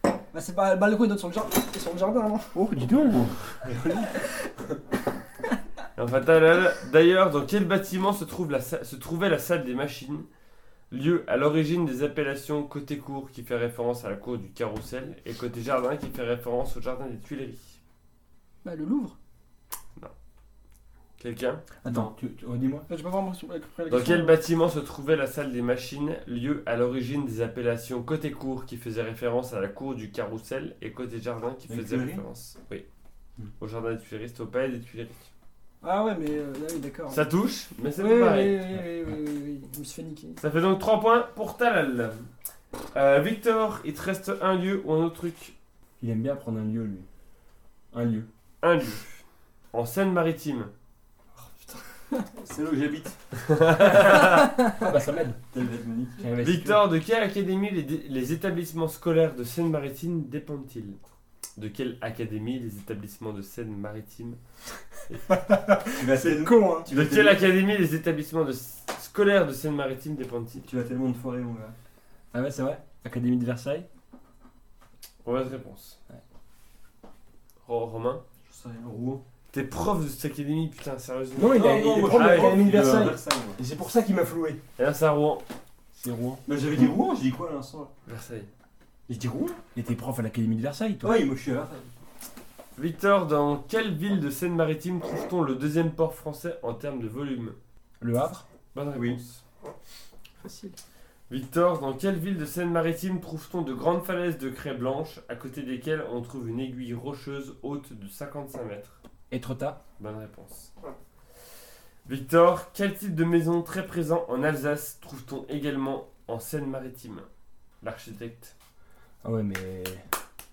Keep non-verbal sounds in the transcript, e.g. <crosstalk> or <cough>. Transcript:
Bah, c'est pas le balcon, il donne sur le jardin. et sur le jardin, non Oh, dis donc Et Enfin, Talal. D'ailleurs, dans quel bâtiment se, trouve la sa- se trouvait la salle des machines Lieu à l'origine des appellations côté court qui fait référence à la cour du carrousel et côté jardin qui fait référence au jardin des Tuileries. Bah, le Louvre. Quelqu'un Attends, tu, oh, tu redis-moi. Bah, j'ai pas vraiment compris la Dans question. quel bâtiment se trouvait la salle des machines, lieu à l'origine des appellations côté cour qui faisait référence à la cour du carrousel et côté jardin qui Les faisait Tuileries référence oui. Hmm. au jardin des Tuileries, c'était au palais des Tuileries. Ah ouais, mais euh, ah oui, d'accord. Ça touche, mais c'est Oui, pas oui, pareil. oui, oui, oui, oui, oui, je me suis fait niquer. Ça fait donc 3 points pour Talal. Euh, Victor, il te reste un lieu ou un autre truc Il aime bien prendre un lieu, lui. Un lieu. Un lieu. En Seine-Maritime. C'est là où j'habite. <laughs> Ah bah ça m'aide. Tel Vladimir. J'ai investi. Victor, de quelle académie les, dé- les établissements scolaires de Seine-Maritime dépendent-ils De quelle académie les établissements de Seine-Maritime Tu vas tellement- con, hein tu De vas quelle tellement- académie les établissements de scolaires de Seine-Maritime dépendent-ils tu vas tellement de foirer, mon gars. Ah ouais, c'est vrai. Académie de Versailles. Mauvaise réponse. Ouais. Ro- Romain Je sais rien. Rouen. T'es prof de cette académie, putain, sérieusement. Ah, Non, il a- Non, il non, est moi, prof je de suis l'Académie de De Versailles. Versailles, moi. Et c'est pour ça qu'il m'a floué. Et là, c'est à Rouen. C'est Rouen. Bah, j'avais dit Rouen, j'ai dit quoi à l'instant là Versailles. J'ai dit Rouen Et t'es prof à l'Académie de Versailles, toi Ouais, moi je suis à Versailles. Victor, dans quelle ville de Seine-Maritime trouve-t-on le deuxième port français en termes de volume Le Havre Bonne réponse. Oui. Facile. Victor, dans quelle ville de Seine-Maritime trouve-t-on de grandes falaises de craie blanche, à côté desquelles on trouve une aiguille rocheuse haute de 55 mètres Etretat Bonne réponse. Victor, quel type de maison très présent en Alsace trouve-t-on également en Seine-Maritime L'architecte. Ah ouais, mais.